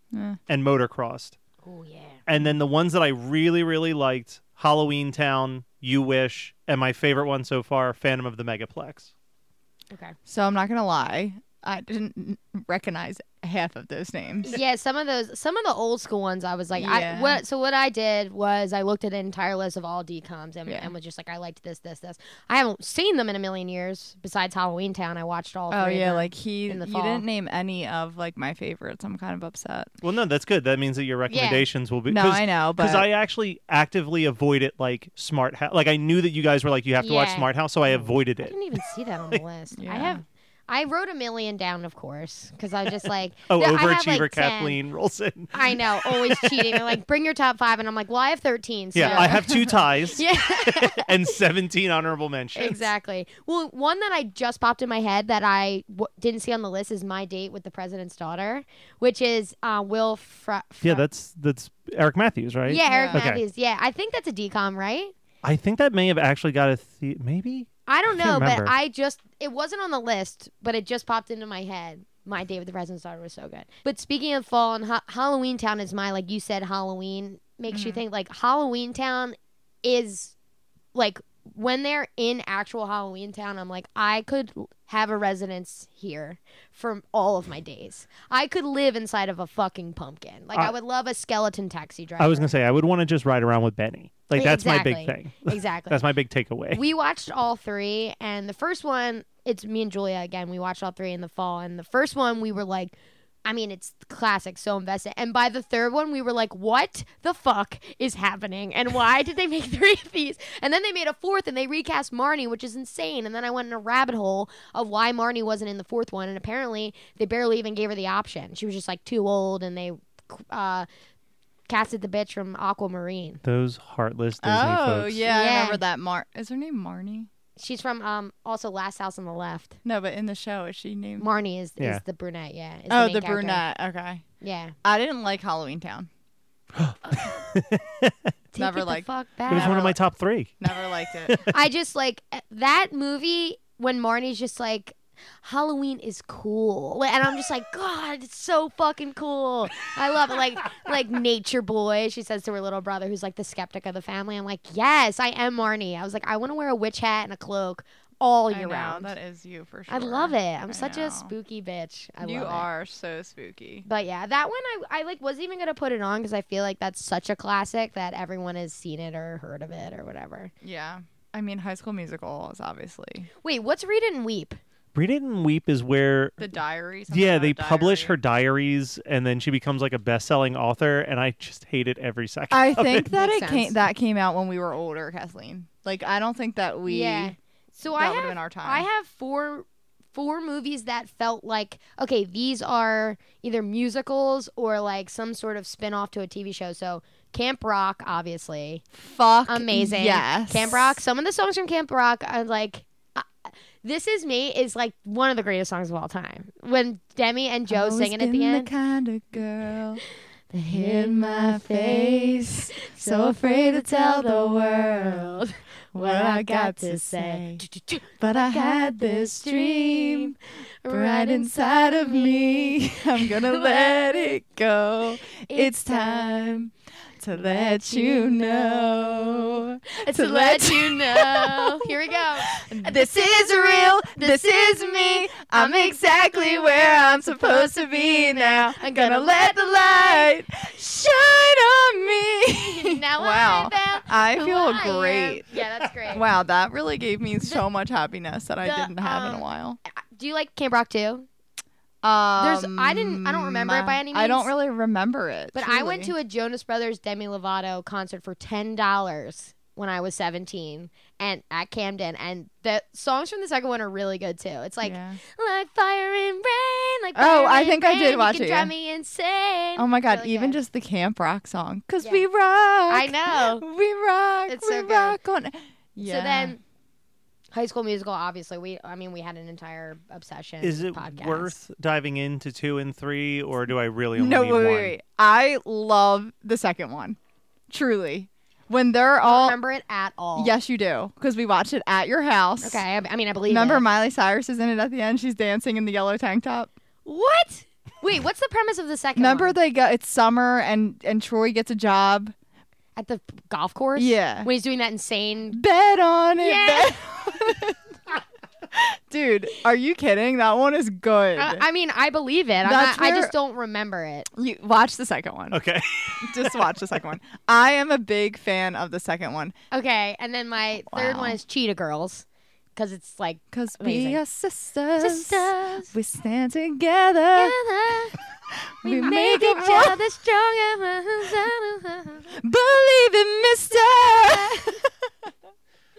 Eh. and Motorcrossed. Oh yeah. And then the ones that I really, really liked Halloween Town, You Wish, and my favorite one so far, Phantom of the Megaplex. Okay. So I'm not gonna lie. I didn't recognize half of those names. Yeah, some of those, some of the old school ones, I was like, I, Yeah. what? So what I did was I looked at an entire list of all DComs and, Yeah. and was just like, I liked this, this, this. I haven't seen them in a million years. Besides Halloween Town, I watched all. Oh three of yeah, them. like he. in the you fall. didn't name any of like my favorites. I'm kind of upset. Well, no, that's good. That means that your recommendations will be. No, I know, but Because I actually actively avoided like Smart House. Like I knew that you guys were like you have to watch Yeah. Smart House, so I avoided I it. didn't even see that on the list. I Yeah. have. I wrote a million down, of course, because I just like. Oh, no, I have, overachiever like, 10. Kathleen rolls in. I know, always cheating. They're like, bring your top five, and I'm like, well, I have 13. So. Yeah, I have two ties Yeah. and 17 honorable mentions. Exactly. Well, one that I just popped in my head that I w- didn't see on the list is my date with the president's daughter, which is uh, Will. Fra- Fra- Yeah, that's that's Eric Matthews, right? yeah, Eric Yeah. Okay. Matthews. Yeah, I think that's a decom, right? I think that may have actually got a the- maybe. I don't know, I can't but remember. I just it wasn't on the list, but it just popped into my head. My date with the president's daughter was so good. But speaking of fall and ha- Halloween Town is my like you said Halloween makes you think like Halloween Town is like when they're in actual Halloween Town, I'm like I could l- have a residence here for all of my days. I could live inside of a fucking pumpkin. Like I, I- would love a skeleton taxi driver. Uh, I was gonna say I would want to just ride around with Benny. Like that's my big Exactly. thing. exactly. That's my big takeaway. we watched all three and the first one it's me and julia again we watched all three in the fall and the first one we were like i mean it's classic so invested and by the third one we were like what the fuck is happening and why did they make three of these and then they made a fourth and they recast marnie which is insane and then i went in a rabbit hole of why marnie wasn't in the fourth one and apparently they barely even gave her the option she was just like too old and they uh casted the bitch from aquamarine Those heartless Disney Oh folks. yeah, Yeah. I remember that. Mar is her name Marnie? she's from um also last house on the left No, but in the show is she named? Marnie is, Yeah. is the brunette, yeah. is oh, main the character. brunette. Okay, Yeah. I didn't like Halloween Town. Take Never it the liked- fuck It was back. one of my top three. Never liked it. I just like eh, that movie when Marnie's just like Halloween is cool. Like, And I'm just like, God, it's so fucking cool. I love it. Like like nature boy, she says to her little brother who's like the skeptic of the family. I'm like, Yes, I am Marnie. I was like, I want to wear a witch hat and a cloak all I year know, round. That is you for sure. I love it. I'm I such know. a spooky bitch. I you love it. are so spooky. But yeah, that one I, I like wasn't even gonna put it on because I feel like that's such a classic that everyone has seen it or heard of it or whatever. Yeah, I mean, High School Musical is obviously Wait, what's Read It and Weep? Read It and Weep is where the diaries. Yeah, they publish her diaries and then she becomes like a best selling author and I just hate it every second. I of think it. that Makes it came sense. that came out when we were older, Kathleen. Like I don't think that we yeah. So that I would have have been our time. I have four four movies that felt like okay, these are either musicals or like some sort of spin off to a TV show. So Camp Rock, obviously, Fuck. amazing. Yes. Camp Rock. Some of the songs from Camp Rock are like. uh, This is me is like one of the greatest songs of all time. When Demi and Joe Always sing it at been the end, kind of girl that hid my face, so afraid to tell the world what I got to say. But I had this dream right inside of me. I'm gonna let it go. It's time to let you know. to let you know. Here we go. This is real. This is me. I'm exactly where I'm supposed to be now. I'm gonna let the light shine on me. Now wow. I'm about I who feel I am. great. Yeah, that's great. Wow, that really gave me so much happiness that I the, didn't have in um, a while. Do you like Camp Rock too? Um, I didn't- I don't remember it by any I don't means. really remember it. But I went to a Jonas Brothers Demi Lovato concert for ten dollars when I was seventeen, and at Camden, and the songs from the second one are really good too. It's like like fire and rain, like Oh, fire I and think I did rain, you watch can it, Drive yeah. me insane. Oh my god, Really even good. just the Camp Rock song. Because Yeah. we rock. I know. We rock. It's we so good. rock on. Yeah. So then, High School Musical. Obviously, we. I mean, we had an entire obsession. Is it podcast. worth diving into two and three, or do I really only no, need wait, wait, one? wait. I love the second one. Truly. When they're I don't all. remember it at all. Yes, you do. Because we watched it at your house. Okay. I, I mean, I believe. Remember it. Miley Cyrus is in it at the end? She's dancing in the yellow tank top. what? Wait, what's the premise of the second? Remember one? they go it's summer and and Troy gets a job. at the golf course? Yeah. When he's doing that insane. Bet on it. Yeah. Bet on it. Dude, are you kidding? That one is good. Uh, I, I mean, I believe it. I'm That's not, I where- just don't remember it. you watch the second one. Okay. Just watch the second one. I am a big fan of the second one Okay, and then my third Wow. one is Cheetah Girls, because it's like because we Amazing. are sisters. sisters. We stand together. together, We, We make make it each one. other stronger. Believe it, Mister.